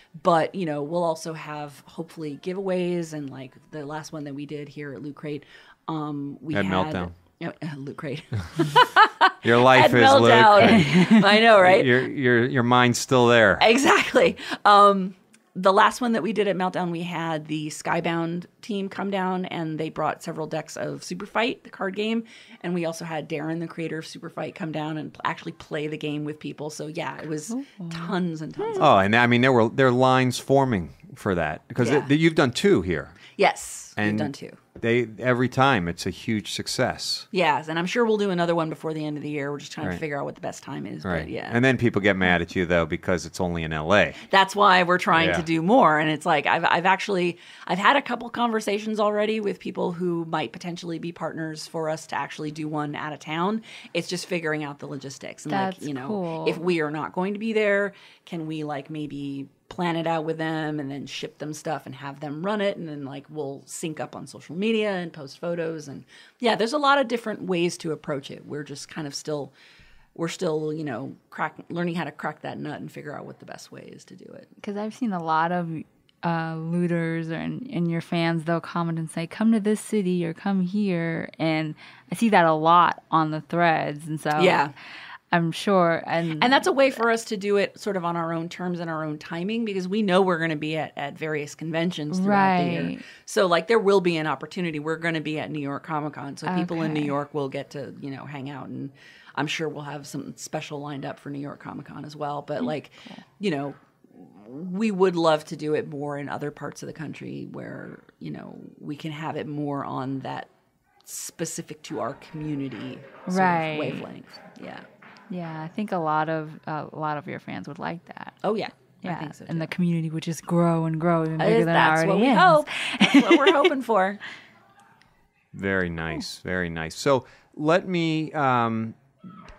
But you know we'll also have hopefully giveaways and like the last one that we did here at Loot Crate, um, we At had Meltdown. Uh, Loot Crate. Your life is. Meltdown. I know, right? Your your your mind's still there. Exactly. Um, the last one that we did at Meltdown, we had the Skybound team come down and they brought several decks of Superfight, the card game, and we also had Darren, the creator of Superfight, come down and actually play the game with people. So yeah, it was oh, tons and tons. Of Oh, and I mean there were there are lines forming for that because Yeah. you've done two here, Yes, and we've done two. They every time it's a huge success. Yes, and I'm sure we'll do another one before the end of the year. We're just trying Right. to figure out what the best time is. Right. But yeah. And then people get mad at you though because it's only in L.A. that's why we're trying Yeah. to do more and it's like I've, I've actually i've had a couple conversations already with people who might potentially be partners for us to actually do one out of town it's just figuring out the logistics and That's like you know cool. if we are not going to be there can we like maybe plan it out with them and then ship them stuff and have them run it. And then like we'll sync up on social media and post photos. And yeah there's a lot of different ways to approach it. We're just kind of still we're still you know crack learning how to crack that nut and figure out what the best way is to do it. Because I've seen a lot of uh, looters or and, and your fans they'll comment and say come to this city or come here. And I see that a lot on the threads. And so Yeah. I'm sure and And that's a way for us to do it sort of on our own terms and our own timing because we know we're going to be at, at various conventions throughout the year. Right. So, like, there will be an opportunity. We're going to be at New York Comic Con. So, people in New York will get to, you know, hang out. And I'm sure we'll have some special lined up for New York Comic Con as well. But, mm, like, you know, we would love to do it more in other parts of the country where, you know, we can have it more on that specific to our community sort Right. of wavelength. Yeah. Yeah I think a lot of uh, a lot of your fans would like that Oh, yeah. yeah I think so. and the community would just grow and grow even bigger Is- than that's it what already we is hope. That's what we're hoping for. Very nice, very nice. So let me um,